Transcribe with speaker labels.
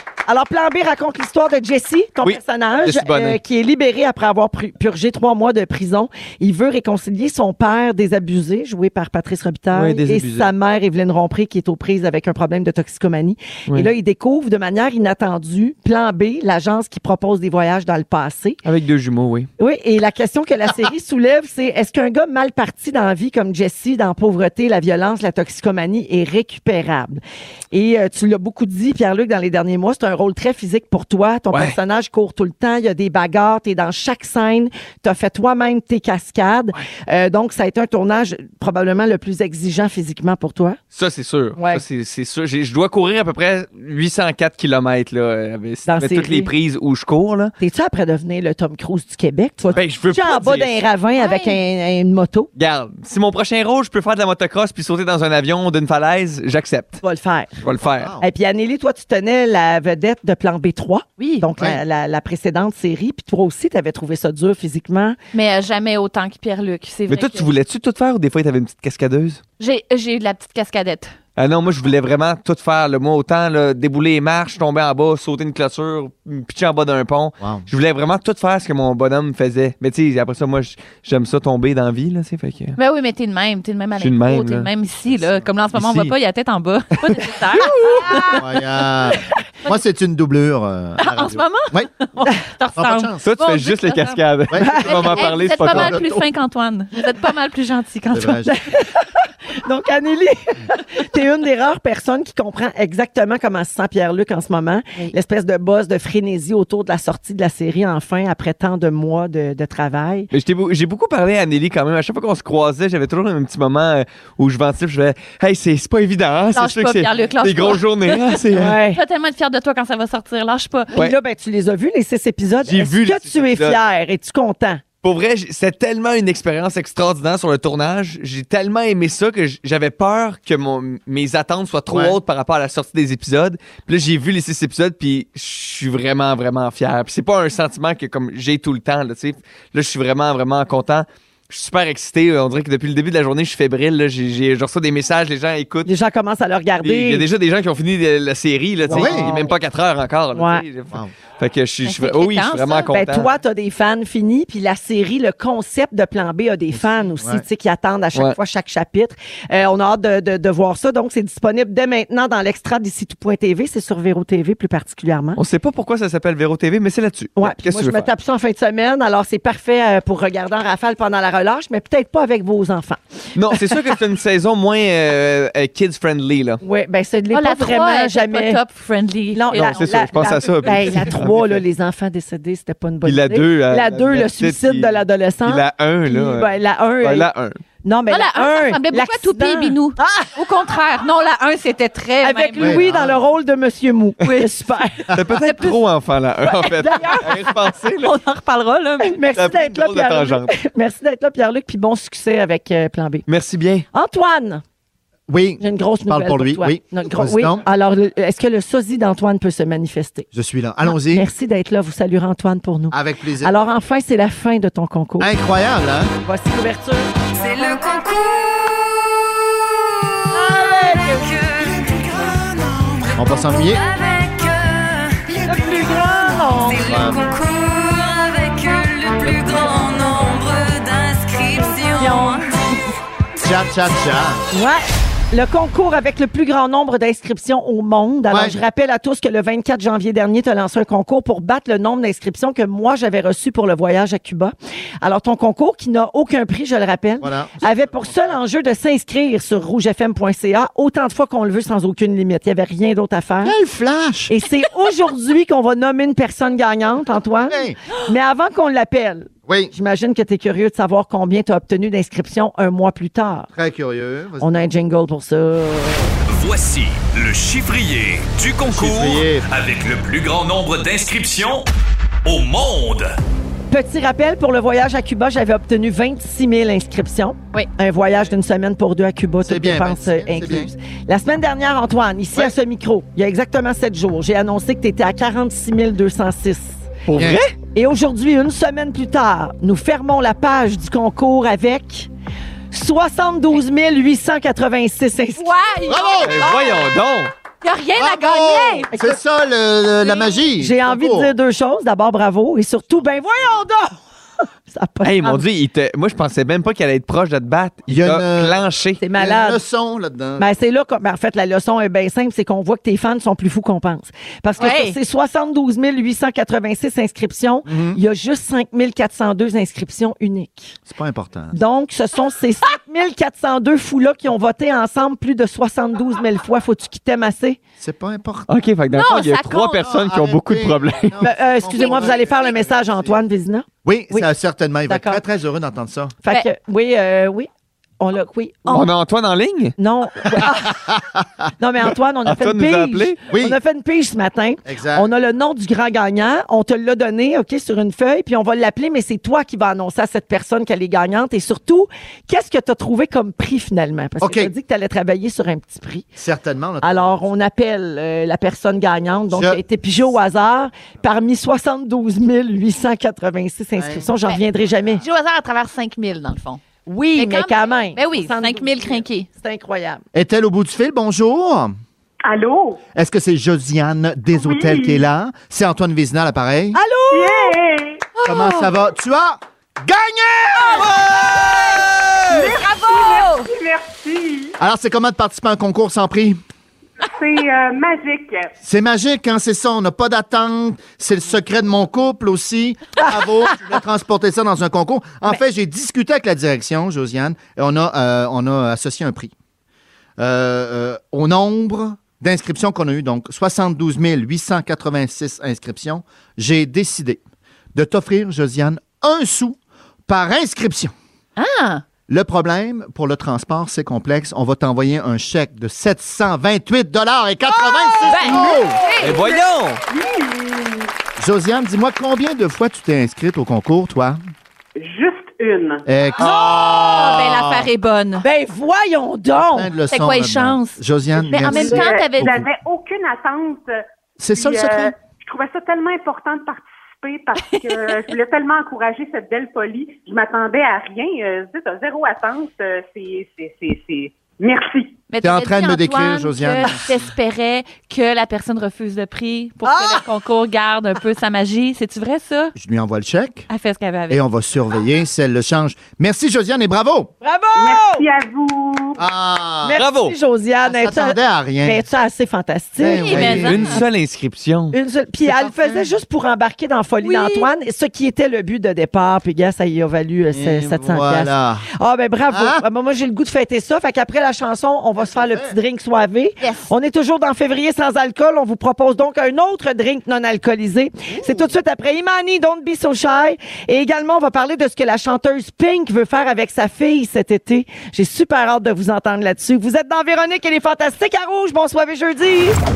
Speaker 1: Alors, Plan B raconte l'histoire de Jesse, ton
Speaker 2: Oui,
Speaker 1: personnage, euh,
Speaker 2: Jesse Bonnet.
Speaker 1: qui est libéré après avoir pru- purgé trois mois de prison. Il veut réconcilier son père désabusé, joué par Patrice Robitaille,
Speaker 2: Oui,
Speaker 1: et
Speaker 2: désabusé.
Speaker 1: sa mère, Evelyne Rompré, qui est aux prises avec un problème de toxicomanie.
Speaker 2: Oui.
Speaker 1: Et là, il découvre de manière inattendue Plan B, l'agence qui propose des voyages dans le passé.
Speaker 2: Avec deux jumeaux, oui.
Speaker 1: Oui, et la question que la série soulève, c'est est-ce qu'un gars mal parti dans la vie comme Jesse, dans la pauvreté, la violence, la toxicomanie, est récupérable? Et euh, tu l'as beaucoup dit, Pierre-Luc, dans les derniers mois, c'est un rôle très physique pour toi. Ton
Speaker 2: Ouais.
Speaker 1: personnage court tout le temps. Il y a des bagarres. T'es dans chaque scène. T'as fait toi-même tes cascades. Euh, donc, ça a été un tournage probablement le plus exigeant physiquement pour toi.
Speaker 2: Ça, c'est sûr.
Speaker 1: Ouais.
Speaker 2: Ça, c'est- c'est sûr. J'ai- Je dois courir à peu près 804 km là, euh, avec si tu
Speaker 1: Dans
Speaker 2: mets
Speaker 1: série.
Speaker 2: toutes les prises où je cours. Là.
Speaker 1: T'es-tu après devenir le Tom Cruise du Québec? Tu vas
Speaker 2: Ben, je veux
Speaker 1: tu es en
Speaker 2: pas
Speaker 1: bas
Speaker 2: dire
Speaker 1: d'un
Speaker 2: ça.
Speaker 1: ravin avec un- une moto?
Speaker 2: Regarde, si mon prochain rôle, je peux faire de la motocross puis sauter dans un avion d'une falaise, j'accepte.
Speaker 1: Tu vas le faire.
Speaker 2: Je vais le faire.
Speaker 3: Ah,
Speaker 4: Wow.
Speaker 1: Et Eh, puis, Anneli, toi, tu tenais la vedette de plan B3.
Speaker 3: Oui.
Speaker 1: Donc, la,
Speaker 4: Ouais.
Speaker 1: la- la précédente série. Puis, toi aussi, tu avais trouvé ça dur physiquement.
Speaker 3: Mais euh, jamais autant que Pierre-Luc. C'est
Speaker 2: Mais
Speaker 3: vrai.
Speaker 2: toi,
Speaker 3: que
Speaker 2: tu voulais-tu tout faire ou des fois, t'avais une petite cascadeuse?
Speaker 3: J'ai j'ai eu de la petite cascadette.
Speaker 2: Ah non, moi, je voulais vraiment tout faire. le Moi, autant là, débouler les marches, tomber en bas, sauter une clôture, me pitcher en bas d'un pont.
Speaker 4: Wow.
Speaker 2: Je voulais vraiment tout faire ce que mon bonhomme faisait. Mais tu sais, après ça, moi, j- j'aime ça tomber dans la vie, là, c'est fait que...
Speaker 3: Ben oui, mais t'es le même. T'es le même à
Speaker 2: Je suis de
Speaker 3: l'impro,
Speaker 2: même,
Speaker 3: T'es
Speaker 2: là.
Speaker 3: le même ici, là. Comme là, en ce moment, on
Speaker 2: Ici.
Speaker 3: voit pas, il y a la tête en bas. Pas nécessaire.
Speaker 1: Ah!
Speaker 4: Incroyable. Moi, c'est une doublure. euh, à la
Speaker 3: en
Speaker 4: radio.
Speaker 3: ce moment,
Speaker 4: Oui.
Speaker 3: t'en
Speaker 4: Ah, pas de
Speaker 3: ressembles.
Speaker 4: chance.
Speaker 2: Ça, tu
Speaker 3: Mon
Speaker 2: fais
Speaker 3: Dieu,
Speaker 2: juste
Speaker 3: ça
Speaker 2: les
Speaker 3: ressemble.
Speaker 2: cascades.
Speaker 4: Ouais.
Speaker 2: Tu vas m'en
Speaker 3: Hey,
Speaker 2: parler,
Speaker 3: vous
Speaker 2: c'est
Speaker 3: êtes
Speaker 2: pas
Speaker 3: pas
Speaker 2: grave.
Speaker 3: mal plus fin qu'Antoine. Vous êtes pas mal plus gentil
Speaker 4: C'est vrai,
Speaker 3: qu'Antoine.
Speaker 4: j'ai-
Speaker 1: Donc, Anneli, tu es une des rares personnes qui comprend exactement comment se sent Pierre-Luc en ce moment.
Speaker 3: Oui.
Speaker 1: L'espèce de buzz, de frénésie autour de la sortie de la série, enfin, après tant de mois de, de travail.
Speaker 2: Mais j'étais beau- j'ai beaucoup parlé à Nelly quand même. À chaque fois qu'on se croisait, j'avais toujours un petit moment euh, où je ventilais. puis Je faisais Hey, c'est c'est pas évident. hein, c'est
Speaker 3: Lâche
Speaker 2: sûr
Speaker 3: pas,
Speaker 2: que c'est
Speaker 3: Pierre-Luc, lâche
Speaker 2: des
Speaker 3: pas.
Speaker 2: grosses journées. hein, c'est, euh,
Speaker 3: Je suis pas tellement fière de toi quand ça va sortir. Lâche pas.
Speaker 1: Puis là, ben, tu les as vus, les six épisodes.
Speaker 2: J'ai
Speaker 1: Est-ce
Speaker 2: vu les
Speaker 1: que
Speaker 2: six
Speaker 1: tu es
Speaker 2: épisodes.
Speaker 1: fier? Es-tu content?
Speaker 2: Pour vrai, j- c'est tellement une expérience extraordinaire sur le tournage. J'ai tellement aimé ça que j- j'avais peur que mon, mes attentes soient trop
Speaker 4: Ouais.
Speaker 2: hautes par rapport à la sortie des épisodes. Puis là, j'ai vu les six épisodes, puis je suis vraiment, vraiment fier. Puis c'est pas un sentiment que comme j'ai tout le temps. Là, tu sais. là je suis vraiment, vraiment content. Je suis super excité. On dirait que depuis le début de la journée, je suis fébrile. Là. J'ai, j'ai- je reçois des messages, les gens écoutent.
Speaker 1: Les gens commencent à le
Speaker 2: Puis Il y
Speaker 1: regarder.
Speaker 2: a déjà des gens qui ont fini de- la série, là, tu sais,
Speaker 4: Ouais.
Speaker 2: il est même pas 4 heures encore. là, tu sais.
Speaker 4: Wow.
Speaker 2: Fait que je suis, je suis-
Speaker 3: Ben, c'est
Speaker 2: oh oui, je
Speaker 3: inquiétant,
Speaker 2: suis vraiment
Speaker 3: ça.
Speaker 2: content.
Speaker 1: Ben, toi, tu as des fans finis, puis la série, le concept de Plan B a des fans aussi,
Speaker 4: ouais.
Speaker 1: tu sais, qui attendent à chaque
Speaker 2: Ouais.
Speaker 1: fois chaque chapitre. Euh, on a hâte de, de- de voir ça. Donc, c'est disponible dès maintenant dans l'extra d'ici tout.tv. C'est sur Véro TV plus particulièrement.
Speaker 2: On sait pas pourquoi ça s'appelle Véro TV, mais c'est là-dessus.
Speaker 1: Ouais, puis
Speaker 2: Qu'est-ce
Speaker 1: moi,
Speaker 2: que
Speaker 1: je
Speaker 2: tu
Speaker 1: me
Speaker 2: veux faire?
Speaker 1: tape ça en fin de semaine. Alors, c'est parfait euh, pour regarder en rafale pendant la relâche, mais peut-être pas avec vos enfants.
Speaker 2: Non, c'est sûr que c'est une saison moins euh, euh, kids-friendly, là.
Speaker 1: Oui, ben, ça ne l'est
Speaker 3: Oh,
Speaker 1: pas
Speaker 3: la
Speaker 1: vraiment
Speaker 3: 3 est
Speaker 1: jamais.
Speaker 3: pas top friendly.
Speaker 1: Non,
Speaker 3: Et
Speaker 1: la-
Speaker 2: c'est ça,
Speaker 1: la-
Speaker 2: je pense
Speaker 1: la-
Speaker 2: à ça.
Speaker 1: ben, la 3, là, les enfants décédés, c'était pas une bonne
Speaker 2: Puis la
Speaker 1: idée.
Speaker 2: deux, euh,
Speaker 1: la
Speaker 2: la-
Speaker 1: 2,
Speaker 2: la
Speaker 1: le
Speaker 2: petite,
Speaker 1: suicide
Speaker 2: il-
Speaker 1: de l'adolescent.
Speaker 2: Puis la 1,
Speaker 1: Puis,
Speaker 2: là.
Speaker 1: ben, la 1.
Speaker 2: ben,
Speaker 1: elle-
Speaker 2: la 1.
Speaker 1: Non, mais
Speaker 3: Non, Ah, la 1, ça
Speaker 1: un,
Speaker 3: ressemblait beaucoup à Toupie et
Speaker 1: l'accident.
Speaker 3: Binou. Au contraire. Non, la 1, c'était très.
Speaker 1: Avec
Speaker 3: même.
Speaker 1: Louis dans le rôle de Monsieur Mou. Oui. Super.
Speaker 2: T'as peut-être trop enfant, la 1, en fait. Arrête de penser, là.
Speaker 3: On en reparlera, là. mais-
Speaker 1: Merci
Speaker 2: Ça
Speaker 1: d'être
Speaker 2: fait une
Speaker 1: là,
Speaker 2: drôle de
Speaker 1: Pierre-Luc. Merci d'être là, Pierre-Luc, puis bon succès avec euh, Plan B.
Speaker 2: Merci bien.
Speaker 1: Antoine,
Speaker 4: Oui,
Speaker 1: j'ai une grosse nouvelle
Speaker 4: Parle pour lui,
Speaker 1: toi.
Speaker 4: oui.
Speaker 1: Non, une gro-
Speaker 4: Vas-y
Speaker 1: oui.
Speaker 4: donc.
Speaker 1: Alors, le- est-ce que le sosie d'Antoine peut se manifester?
Speaker 4: je suis là. Allons-y.
Speaker 1: Merci d'être là. Vous saluerez Antoine pour nous.
Speaker 4: Avec plaisir.
Speaker 1: Alors, enfin, c'est la fin de ton concours.
Speaker 4: Incroyable, Ah, hein?
Speaker 1: Voici l'ouverture.
Speaker 5: C'est le concours.
Speaker 4: On va s'ennuyer.
Speaker 5: Avec eux,
Speaker 1: Le plus grand
Speaker 5: c'est le
Speaker 4: Ouais.
Speaker 5: concours avec eux, le plus grand nombre d'inscriptions.
Speaker 4: Tcha, tcha, tcha.
Speaker 1: Ouais. Le concours avec le plus grand nombre d'inscriptions au monde. Alors,
Speaker 4: Ouais.
Speaker 1: je rappelle à tous que le 24 janvier dernier, tu as lancé un concours pour battre le nombre d'inscriptions que moi, j'avais reçu pour le voyage à Cuba. Alors, ton concours, qui n'a aucun prix, je le rappelle,
Speaker 4: Voilà.
Speaker 1: avait pour seul enjeu de s'inscrire sur rougefm.ca autant de fois qu'on le veut sans aucune limite. Il n'y avait rien d'autre à faire.
Speaker 4: Quel flash!
Speaker 1: Et c'est aujourd'hui qu'on va nommer une personne gagnante, Antoine.
Speaker 4: Hey.
Speaker 1: Mais avant qu'on l'appelle,
Speaker 4: Oui,
Speaker 1: j'imagine que tu es curieux de savoir combien tu as obtenu d'inscriptions un mois plus tard.
Speaker 4: très curieux. Vas-y.
Speaker 1: On a un jingle pour ça.
Speaker 6: Voici le chiffrier du concours
Speaker 4: Chiffrier.
Speaker 6: avec le plus grand nombre d'inscriptions au monde.
Speaker 1: Petit rappel, pour le voyage à Cuba, j'avais obtenu 26 000 inscriptions.
Speaker 3: Oui.
Speaker 1: Un voyage d'une semaine pour deux à Cuba,
Speaker 4: C'est
Speaker 1: toutes
Speaker 4: bien,
Speaker 1: dépenses
Speaker 4: 26 000,
Speaker 1: euh,
Speaker 4: c'est bien.
Speaker 1: incluses. La semaine dernière, Antoine, ici
Speaker 4: Oui.
Speaker 1: à ce micro, il y a exactement sept jours, j'ai annoncé que tu étais à 46 206.
Speaker 2: Pour
Speaker 4: Bien.
Speaker 2: vrai?
Speaker 1: Et aujourd'hui, une semaine plus tard, nous fermons la page du concours avec 72 886 inscriptions.
Speaker 3: Ouais, il
Speaker 4: Bravo!
Speaker 2: Ben, voyons donc.
Speaker 3: n'y a rien à
Speaker 4: Bravo!
Speaker 3: gagner.
Speaker 4: C'est ça, le- le- la magie.
Speaker 1: J'ai envie de dire deux choses. D'abord, bravo. Et surtout, ben voyons donc! Ça a pas de
Speaker 2: Hey,
Speaker 1: sens.
Speaker 2: mon Dieu, il te- moi, je pensais même pas qu'elle allait être proche de te battre. Il,
Speaker 4: Il y a
Speaker 2: t'a
Speaker 4: une-
Speaker 2: planché.
Speaker 1: C'est
Speaker 4: Il y a une
Speaker 1: malade.
Speaker 4: leçon là-dedans.
Speaker 1: Ben, c'est là que, ben, en fait, la leçon est bien simple, c'est qu'on voit que tes fans sont plus fous qu'on pense. Parce que
Speaker 3: Ouais.
Speaker 1: sur ces 72 886 inscriptions,
Speaker 2: Mhm.
Speaker 1: il y a juste 5 402 inscriptions uniques.
Speaker 4: C'est pas important.
Speaker 1: Donc, ce sont ces 5 4402 fous-là qui ont voté ensemble plus de 72 000 fois. Faut-tu quitter massé?
Speaker 4: C'est pas important.
Speaker 2: OK, fait que dans le
Speaker 3: Non,
Speaker 2: fond, il y a
Speaker 3: ça
Speaker 2: trois
Speaker 3: compte.
Speaker 1: Ah,
Speaker 2: personnes qui ont
Speaker 4: Arrêtez.
Speaker 2: beaucoup de problèmes.
Speaker 4: Non,
Speaker 1: Ben, euh,
Speaker 4: on
Speaker 1: Excusez-moi,
Speaker 4: va-
Speaker 1: vous allez faire le message à Antoine Vézina.
Speaker 4: Oui,
Speaker 1: Oui.
Speaker 4: ça, certainement. Il va être
Speaker 1: D'accord.
Speaker 4: très, très heureux d'entendre ça.
Speaker 1: Fait que, oui, euh, oui. On l'a, oui.
Speaker 2: On a Antoine en ligne?
Speaker 1: Non. Ah. non, mais Antoine, on a
Speaker 2: Antoine
Speaker 1: fait
Speaker 2: nous a
Speaker 1: une pige.
Speaker 2: appelé.
Speaker 4: Oui.
Speaker 1: On a fait une pige ce matin.
Speaker 4: Exact.
Speaker 1: On a le nom du grand gagnant. On te l'a donné, OK, sur une feuille, puis on va l'appeler, mais c'est toi qui vas annoncer à cette personne qu'elle est gagnante. Et surtout, qu'est-ce que tu as trouvé comme prix finalement? Parce
Speaker 4: OK.
Speaker 1: que tu as dit que tu allais travailler sur un petit prix.
Speaker 4: Certainement. là.
Speaker 1: Alors, on appelle euh, la personne gagnante, donc
Speaker 4: Je-
Speaker 1: qui a été pigée au hasard, parmi 72 886 inscriptions. J'en reviendrai jamais.
Speaker 3: J'ai au hasard à travers 5000, dans le fond.
Speaker 1: Oui, mais, quand même.
Speaker 3: Mais oui,
Speaker 1: 72
Speaker 3: 5000 crinqués.
Speaker 1: C'est incroyable.
Speaker 4: Est-elle au bout du fil? Bonjour.
Speaker 7: Allô?
Speaker 4: Est-ce que c'est Josiane des Hôtels qui est là? C'est Antoine Vézina, à l'appareil.
Speaker 1: Allô?
Speaker 7: Hey!
Speaker 4: Comment ça va? Tu as
Speaker 1: Ah!
Speaker 4: gagné!
Speaker 3: Bravo!
Speaker 7: Merci!
Speaker 4: Alors, c'est comment de participer à un concours sans prix?
Speaker 7: C'est euh, magique!
Speaker 4: C'est magique, hein, c'est ça. On n'a pas d'attente. C'est le secret de mon couple aussi. Bravo. je voulais transporter ça dans un concours. En fait, j'ai discuté avec la direction, Josiane, et on a, euh, on a associé un prix. Euh, euh, au nombre d'inscriptions qu'on a eues, donc 72 886 inscriptions, j'ai décidé de t'offrir, Josiane, un sou par inscription.
Speaker 3: Ah!
Speaker 4: Le problème pour le transport, c'est complexe. On va t'envoyer un chèque de 728 et 86 euros.
Speaker 2: Et voyons!
Speaker 4: Josiane, dis-moi combien de fois tu t'es inscrite au concours, toi? Eh,
Speaker 7: Juste une.
Speaker 3: Ah,
Speaker 4: Ah,
Speaker 3: ben l'affaire est bonne.
Speaker 1: Ben voyons donc!
Speaker 3: c'est quoi les chances?
Speaker 4: Josiane,
Speaker 3: Mais en
Speaker 4: merci.
Speaker 3: même temps,
Speaker 7: Je-
Speaker 3: t'avais-
Speaker 7: J'avais aucune attente.
Speaker 4: C'est ça le
Speaker 7: Puis, euh,
Speaker 4: secret?
Speaker 7: je trouvais ça tellement important de participer parce que je voulais tellement encourager cette belle folie. Je m'attendais à rien. Euh, zut, à zéro attente. Euh, c'est, c'est, c'est, c'est... Merci.
Speaker 3: Mais
Speaker 4: T'es en
Speaker 3: t'avais
Speaker 4: train de
Speaker 3: dit,
Speaker 4: me décrire,
Speaker 3: Antoine,
Speaker 4: Josiane.
Speaker 3: que T'espérais que la personne refuse le prix pour que
Speaker 1: Ah!
Speaker 3: le concours garde un peu sa magie. C'est-tu vrai, ça?
Speaker 4: Je lui envoie le chèque
Speaker 3: Elle fait ce qu'elle avait avec.
Speaker 4: et on va surveiller si elle le change. Merci, Josiane, et bravo!
Speaker 1: Bravo!
Speaker 7: Merci à vous.
Speaker 4: Ah,
Speaker 1: Merci,
Speaker 2: Bravo.
Speaker 1: Josiane.
Speaker 4: je
Speaker 1: Es-tu Ben,
Speaker 4: m'attendais à rien.
Speaker 1: es-tu assez fantastique?
Speaker 4: Ben oui.
Speaker 3: mais
Speaker 2: Une seule inscription.
Speaker 1: Une seule- Puis elle le faisait juste pour embarquer dans la folie
Speaker 3: Oui.
Speaker 1: d'Antoine, ce qui était le but de départ. Puis gars, ça y a valu euh, ce-
Speaker 4: Et
Speaker 1: 700 piastres.
Speaker 4: voilà.
Speaker 1: Ah ben bravo.
Speaker 4: Hein?
Speaker 1: Ah, ben, moi j'ai le goût de fêter ça. Fait qu'après la chanson, on va se faire le petit drink soivé. On est toujours dans février sans alcool. On vous propose donc un autre drink non alcoolisé. C'est tout de suite après Imani, Don't Be So Shy. Et également, on va parler de ce que la chanteuse Pink veut faire avec sa fille cet été. J'ai super hâte de vous entendre là-dessus. Vous êtes dans Véronique et les Fantastiques à Rouge. Bonsoir et jeudi.